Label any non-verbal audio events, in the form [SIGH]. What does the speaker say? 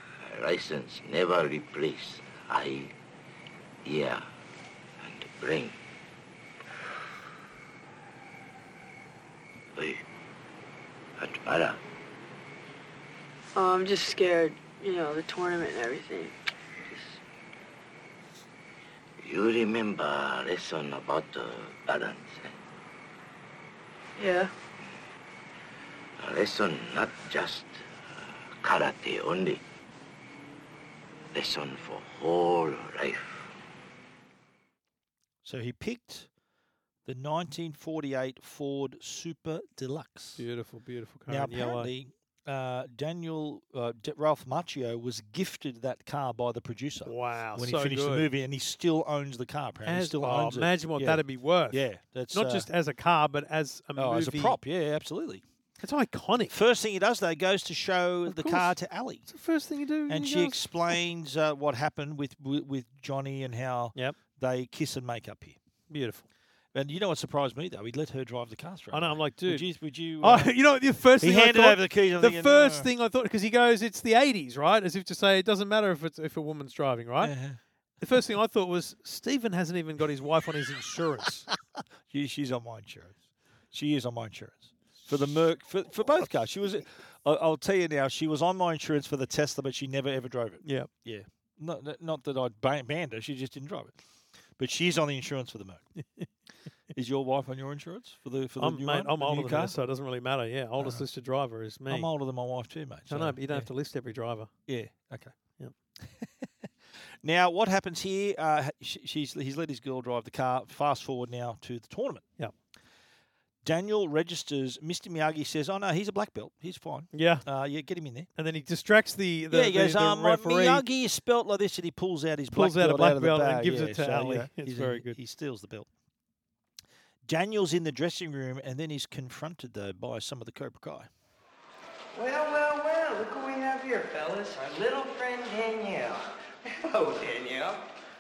license never replace eye, ear, and brain. I admire. Oh, I'm just scared. You know, the tournament and everything. You remember lesson about uh, balance. eh? Yeah. A lesson not just uh, karate only. Lesson for whole life. So he picked the 1948 Ford Super Deluxe. Beautiful, beautiful car Now, in yellow. apparently, uh, Daniel uh, D- Ralph Macchio was gifted that car by the producer. Wow, When so he finished good. the movie, and he still owns the car. Apparently, he As- still oh, owns it. imagine what Yeah. that'd be worth. Yeah, that's not uh, just as a car, but as a oh, movie. as a prop. Yeah, absolutely. It's iconic. First thing he does though goes to show the car to Ali. It's the first thing you do. and you she gotta- explains uh, what happened with wi- with Johnny and how they kiss and make up here. Beautiful. And you know what surprised me though? He let her drive the car straight. I know. away. I'm like, dude. Would you? Would [LAUGHS] you, [LAUGHS] Oh, uh, you know, the first he thing handed I uh, thought, over the keys. I'm the thinking, first "Oh." thing I thought, because he goes, "It's the '80s, right?" As if to say, it doesn't matter if it's if a woman's driving, right? Yeah. The first thing I thought was, Stephen hasn't even got his wife on his insurance. She, she's on my insurance. She is on my insurance for the Merc for, for both cars. She was. I- I'll tell you now. She was on my insurance for the Tesla, but she never ever drove it. Yeah. Yeah. Not that- not that I ban- banned her. She just didn't drive it. But she's on the insurance for the Merc. [LAUGHS] is your wife on your insurance for the for the [LAUGHS] I'm, new one, mate, the I'm new older than car? her, so it doesn't really matter. Yeah, oldest Uh-huh. listed driver is me. I'm older than my wife too, mate. I know, so, but you don't yeah. have to list every driver. Yeah. Okay. Yep. [LAUGHS] now, what happens here? Uh, h- sh- she's he's let his girl drive the car. Fast forward now to the tournament. Yep. Daniel registers. Mr. Miyagi says, "Oh no, he's a black belt. He's fine. Yeah. Uh, yeah, get him in there." And then he distracts the the, yeah, he the- goes, the um, my referee. Miyagi is spelt like this, and he pulls out his Pulls black out a belt black of the belt and bag. gives it Yeah, to so, Ali. yeah, It's he's very in- good. He steals the belt. Daniel's in the dressing room, and then he's confronted though by some of the Cobra Kai. Well, well, well, look what we have here, fellas. Our little friend Danielle. [LAUGHS] Hello, Danielle.